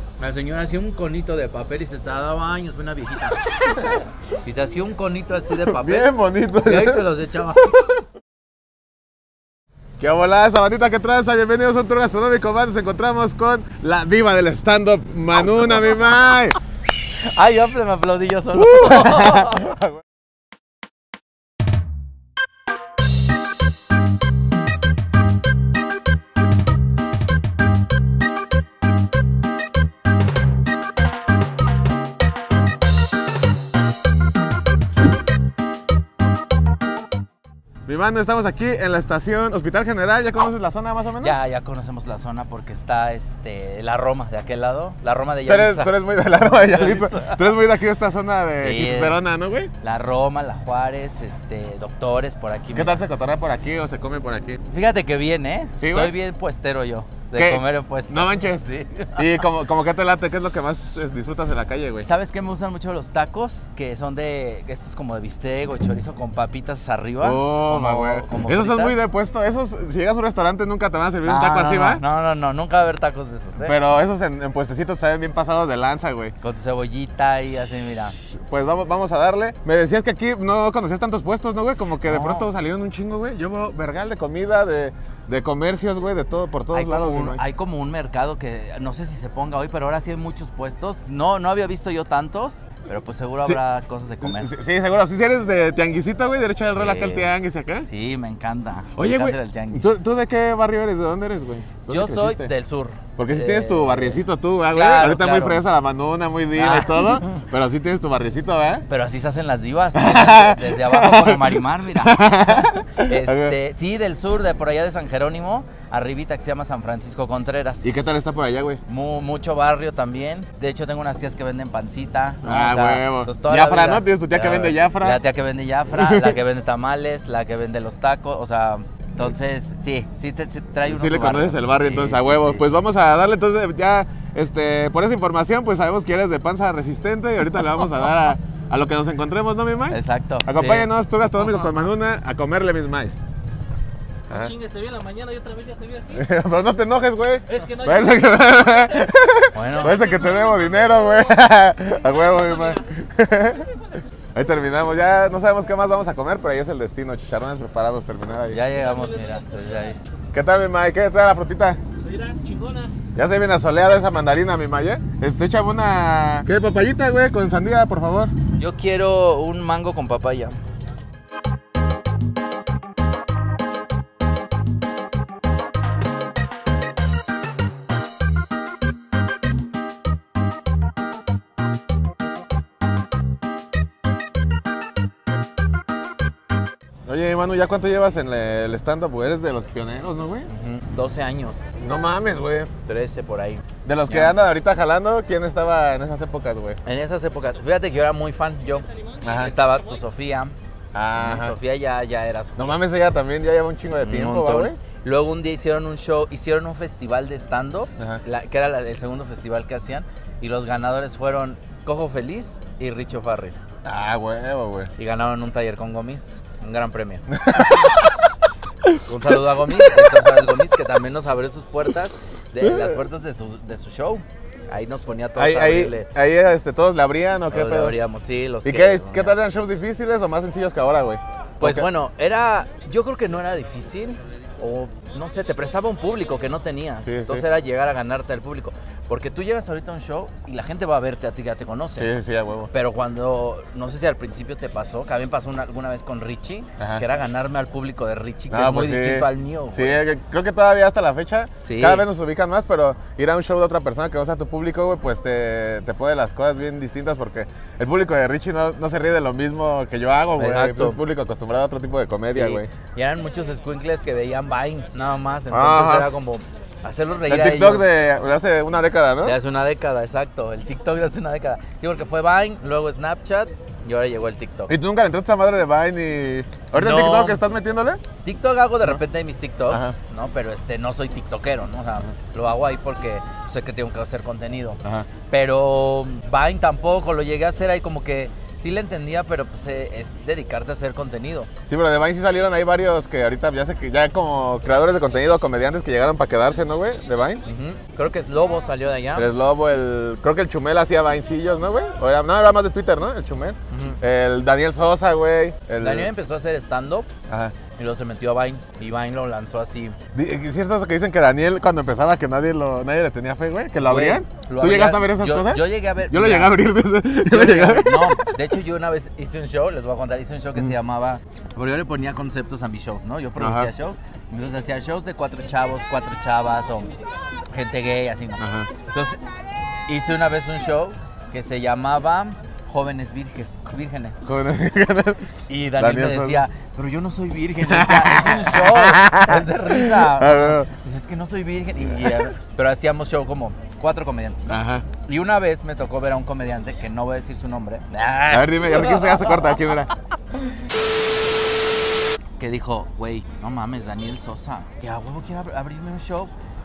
La señora hacía un conito de papel y se daba años, fue una viejita. Y te hacía un conito así de papel. Bien bonito. Y ahí te los echaba. ¿Qué hola, esa bandita que tranza? Bienvenidos a un tour gastronómico más. Nos encontramos con la diva del stand-up, Manuna, mi mai. Ay, hombre, me aplaudí yo solo. Mi mano, estamos aquí en la estación Hospital General. ¿Ya conoces la zona más o menos? Ya, ya conocemos la zona porque está este, la Roma de aquel lado. La Roma de Yalitza. tú eres muy de la Roma de Yalitza. Tú eres muy de aquí de esta zona de Sí. hipsterona, ¿no, güey? La Roma, la Juárez, este, doctores por aquí. ¿Qué tal se cotorrea por aquí o se come por aquí? Fíjate que bien, ¿eh? Sí, güey. Soy bien puestero yo. De ¿Qué? comer en puesto. No manches. Sí. ¿Y como, como que te late? ¿Qué es lo que más disfrutas en la calle, güey? ¿Sabes qué me gustan mucho los tacos? Que son de estos como de bistec o chorizo con papitas arriba. Oh, como- güey. como Esos son muy de puesto. Esos, si llegas a un restaurante, nunca te van a servir un taco no, así, no, ¿va? No, no, no, nunca va a haber tacos de esos, ¿eh? Pero esos en, en puestecitos saben bien pasados de lanza, güey. Con tu cebollita y así, mira. Pues vamos, vamos a darle. Me decías que aquí no conocías tantos puestos, ¿no, güey? Como que de pronto salieron un chingo, güey. Yo veo vergal de comida, de, de comercios, güey, de todo, por todos Hay lados, como, un, hay como un mercado que no sé si se ponga hoy, pero ahora sí hay muchos puestos. No, no había visto yo tantos, pero pues seguro Sí. habrá cosas de comer. Sí, sí, seguro. Si eres de tianguisita, güey, derecho del rol acá el tianguis y acá. Sí, me encanta. Oye, güey, al. ¿tú, tú de qué barrio eres? ¿De dónde eres, güey? ¿Dónde Yo soy del sur. Porque si Eh, tienes tu barriecito tú, ¿verdad, güey. claro, Ahorita muy claro. fresa la manuna, muy diva y Ah. todo. Pero sí tienes tu barriecito, ¿verdad? Pero así se hacen las divas. Desde, desde abajo como Marimar, mira. Este, sí, del sur, de por allá de San Jerónimo, arribita que se llama San Francisco Contreras. ¿Y qué tal está por allá, güey? Mu- mucho barrio también. De hecho, tengo unas tías que venden pancita. Ah, huevo. pues, toda la Jafra, vida. ¿no? Tienes tu tía que vende Jafra. La tía que vende Jafra, la que vende tamales, la que vende los tacos. O sea, entonces, sí, sí te sí trae uno Sí le conoces el barrio, Sí, entonces a huevo. sí. Pues vamos a darle entonces ya, este, por esa información, pues sabemos que eres de panza resistente y ahorita le vamos a dar a, a lo que nos encontremos, ¿no, mi Mai? Exacto. Acompáñenos, tú gastronómico con Manuna, a comerle mis mais. Ah. Chingues, te vi en la mañana y otra vez ya te vi aquí. Pero no te enojes, güey. Es que no hay- Parece que, Bueno, parece que te debo dinero, güey. A huevo, mi Mai. Ahí terminamos. Ya no sabemos qué más vamos a comer, pero ahí es el destino. Chicharrones preparados, terminar ahí. ya llegamos, mira. desde ahí. ¿Qué tal, mi Mai? ¿Qué tal la frutita? Mira, chingona. Ya se viene soleada esa mandarina, mi Maya. Este, échame una. ¿Qué? Papayita, güey, con sandía, por favor. Yo quiero un mango con papaya. Manu, ¿ya cuánto llevas en el stand-up? Eres de los pioneros, ¿no, güey? Ujú, 12 años, No mames, güey. 13 por ahí. De los que andan ahorita jalando, ¿quién estaba en esas épocas, güey? En esas épocas, fíjate que yo era muy fan, yo. Ajá. Estaba tu Sofía. Ajá. Sofía ya, ya era su No mames, ella también ya lleva un chingo de tiempo, montón. ¿va, güey. Luego un día hicieron un show, hicieron un festival de stand-up, que era la- el segundo festival que hacían, y los ganadores fueron Cojo Feliz y Richo Farrell. Ah, huevo, güey. Y ganaron un taller con Gomis, un gran premio. un saludo a Gomis, que también nos abrió sus puertas, de, las puertas de su, de su show. Ahí nos ponía todo Ahí, ahí, este, todos le abrían o qué Todos le pedo. abríamos, sí, los ¿Y qué, qué tal eran shows difíciles o más sencillos que ahora, güey? Pues bueno, era. Yo creo que no era difícil. O no sé, te prestaba un público que no tenías. Sí, Entonces sí. era llegar a ganarte al público. Porque tú llegas ahorita a un show y la gente va a verte a ti, ya te conoce. Sí, sí, a huevo. Pero cuando, no sé si al principio te pasó, que a mí me pasó una- alguna vez con Richie, Ajá. que era ganarme al público de Richie, que No, es muy pues sí. distinto al mío. Sí, güey. creo que todavía hasta la fecha, Sí. cada vez nos ubican más, pero ir a un show de otra persona que no sea tu público, güey, pues te, te pone las cosas bien distintas porque el público de Richie no, no se ríe de lo mismo que yo hago, güey. Exacto. Es un público acostumbrado a otro tipo de comedia, Sí. güey. Y eran muchos squinkles que veían Vine, nada más. Entonces Ajá. era como hacerlos reír El a TikTok ellos. de, hace una década, ¿no? De hace una década, exacto. El TikTok de hace una década. Sí, porque fue Vine, luego Snapchat y ahora llegó el TikTok. ¿Y tú nunca le entraste a madre de Vine y... ¿Ahorita No. en TikTok estás metiéndole? TikTok hago de repente mis TikToks, Ajá. ¿no? Pero este, no soy TikTokero, ¿no? O sea, lo hago ahí porque sé que tengo que hacer contenido. Ajá. Pero Vine tampoco, lo llegué a hacer ahí como que sí le entendía, pero pues eh, es dedicarte a hacer contenido. Sí, pero de Vine sí salieron ahí varios que ahorita ya sé que ya como creadores de contenido, comediantes que llegaron para quedarse, ¿no, güey? De Vine. Creo que es Lobo salió de allá. El Lobo, el. Creo que el Chumel hacía Vinecillos, ¿no, güey? O era- no, era más de Twitter, ¿no? El Chumel. El Daniel Sosa, güey. El... Daniel empezó a hacer stand-up Ajá. Y luego se metió a Vine. Y Vine lo lanzó así. Di- ¿Es cierto eso que dicen que Daniel cuando empezaba que nadie, lo, nadie le tenía fe, güey? ¿Que lo abrían? ¿Tú llegaste a ver esas yo- cosas? Yo llegué a ver. Yo lo llegué a abrir Yo Yo lo llegué a ver. No, de hecho yo una vez hice un show, les voy a contar, hice un show que Mm. se llamaba, porque yo le ponía conceptos a mis shows, ¿no? Yo producía Ajá. shows, entonces hacía shows de cuatro chavos, cuatro chavas o gente gay, así. Ajá. Entonces hice una vez un show que se llamaba Jóvenes Virges, Vírgenes. Jóvenes. Y Daniel, Daniel me decía, pero yo no soy virgen, es un show, es de risa. Ah, bueno. Dice, es que no soy virgen. Y, eh, pero hacíamos show como cuatro comediantes. ¿no? Ajá. Y una vez me tocó ver a un comediante, que no voy a decir su nombre. A ver, dime, ya se- ya se corta, ¿quién era? Que dijo, güey, no mames, Daniel Sosa, que a huevo quiere abr- abrirme un show.